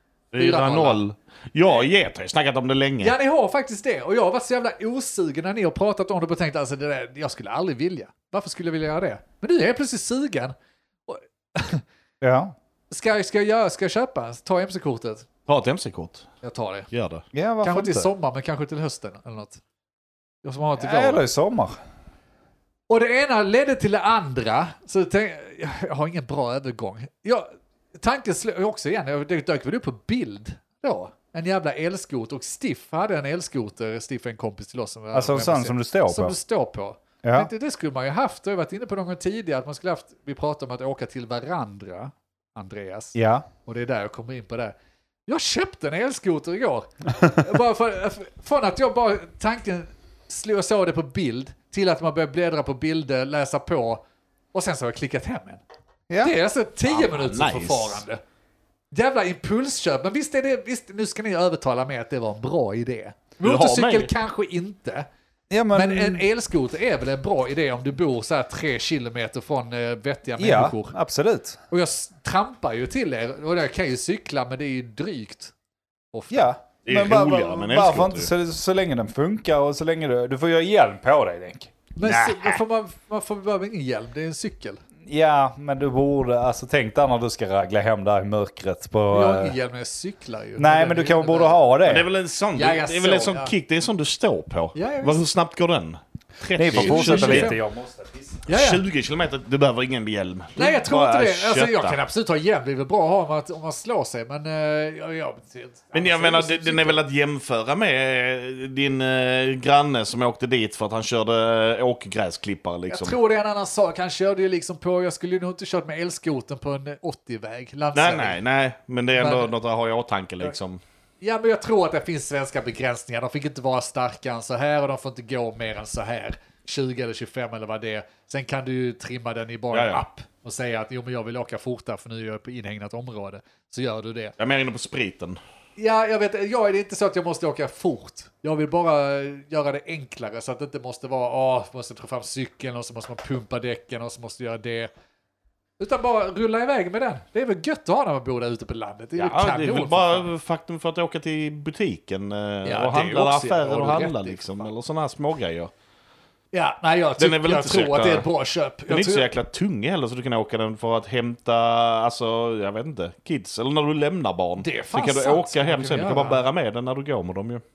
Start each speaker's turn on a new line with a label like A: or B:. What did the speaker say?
A: 4-0. Jag och Get har ju snackat om det länge.
B: Ja, ni har faktiskt det. Och jag har varit så jävla osugen när ni har pratat om det och tänkt alltså, det där, jag skulle aldrig vilja. Varför skulle jag vilja göra det? Men nu är jag plötsligt sugen.
C: Ja.
B: Ska, ska, jag, göra- ska jag köpa? Ta MC-kortet.
A: Ta ett MC-kort.
B: Jag tar det.
A: Gör det.
C: ja, varför
B: Kanske inte i
C: inte?
B: sommar, men kanske till hösten eller något. Jag som har till
C: Ja, Eller
B: våren.
C: i sommar.
B: Och det ena ledde till det andra. Så jag, tänk, jag har ingen bra övergång. Jag, tanken slår också igen, jag- det dök väl upp på bild då. En jävla elskoter och Stiff hade en elskoter, Stiff är en kompis till oss. Som var-
C: Alltså en sån som du står
B: Som
C: på.
B: du står på.
C: Ja.
B: Men det, det skulle man ju haft, jag har varit inne på någon gång tidigare, att man skulle haft, vi pratade om att åka till varandra, Andreas,
C: Ja.
B: och det är där jag kommer in på det. Jag köpte en elskoter igår, bara för, för- från att jag bara, tanken slog, jag såg det på bild, till att man började bläddra på bilder, läsa på, och sen så har jag klickat hem en.
C: Ja.
B: Det är alltså 10 minuters
A: nice.
B: förfarande. Jävla impulsköp, men visst är det, visst, nu ska ni övertala mig att det var en bra idé.
A: har
B: Motorcykel
A: mig.
B: kanske inte,
C: Ja,
B: men Mm. en elskoter är väl en bra idé om du bor så här tre kilometer från eh, vettiga
C: ja,
B: människor.
C: absolut.
B: Och jag s- trampar ju till er och jag kan ju cykla men det är ju drygt. Ofta.
C: Ja.
A: Det är
C: var-
A: roligare
C: var-
A: med en
C: varför
A: elskoter
C: inte så, så länge den funkar och så länge du... Du får göra hjälm på dig, Denk.
B: Men så, då får man, man får behöver ingen hjälm, det är en cykel.
C: Ja, men du borde... Alltså tänk dig när du ska ragla hem där i mörkret på...
B: Jag har
C: eh,
B: ingen hjälm när jag cyklar ju.
C: Nej, men du kanske borde ha
A: Men det är
C: det.
A: väl en sån,
B: Ja, jag
A: det är väl en
B: såg,
A: sån
B: ja.
A: kick, det är en sån du står på.
B: Ja, ja,
A: Vad-
B: visst.
A: Hur snabbt går den? 30,
C: Ni får fortsätta
A: 20,
C: lite, jag måste pissa.
B: Ja, ja.
A: 20 kilometer, du behöver ingen hjälm.
B: Nej, jag tror inte
A: Bara
B: det. Alltså, jag
A: kötta.
B: kan absolut ha hjälm, det är väl bra att ha om man, om man slår sig. Men, eh, jag, jag, Alltså,
A: Men jag menar, det- den är väl att jämföra med eh, din eh, granne som åkte dit för att han körde eh, åkergräsklippare liksom.
B: Jag tror det är en annan sak. Han körde ju liksom på, jag skulle ju nog inte kört med elskoten på en 80-väg.
A: Nej,
B: landsväg.
A: nej, nej. Men det är ändå
B: Men-
A: något att ha i åtanke liksom.
B: Ja, men jag tror att det finns svenska begränsningar. De fick inte vara starkare än så här och de får inte gå mer än så här. 20 eller 25 eller vad det är. Sen kan du ju trimma den i bara en
A: Ja, ja.
B: app och säga att jo, men jag vill åka fortare för nu är jag på inhägnat område. Så gör du det.
A: Jag är mer inne på spriten.
B: Ja, jag vet, jag är det är inte så att jag måste åka fort. Jag vill bara göra det enklare så att det inte måste vara, ah, måste ta fram cykeln och så måste man pumpa däcken och så måste jag göra det. Utan bara rulla iväg med den. Det är väl gött att ha när man bor där ute på landet. Det är väl
A: Ja, det är väl
B: kanon. för
A: bara faktum för att åka till butiken eh, och
B: det är
A: handla där
B: också- ja,
A: affärer
B: det
A: och
B: är
A: handla
B: rätt i,
A: liksom.
B: för fan.
A: Eller sådana här smågrejer.
B: Ja, nej, jag, tycker,
A: är väl
B: jag
A: inte så
B: tror
A: jäkla-
B: att det är ett bra köp.
A: Den är
B: jag
A: inte
B: tror,
A: så jäkla tung heller så du kan åka den för att hämta, alltså jag vet inte, kids. Eller när du lämnar barn.
B: Det är
A: så
B: fan
A: kan du
B: sant,
A: åka
B: skulle
A: hem
B: man
A: sen, du kan
B: göra.
A: bara bära med den när du går med dem ju.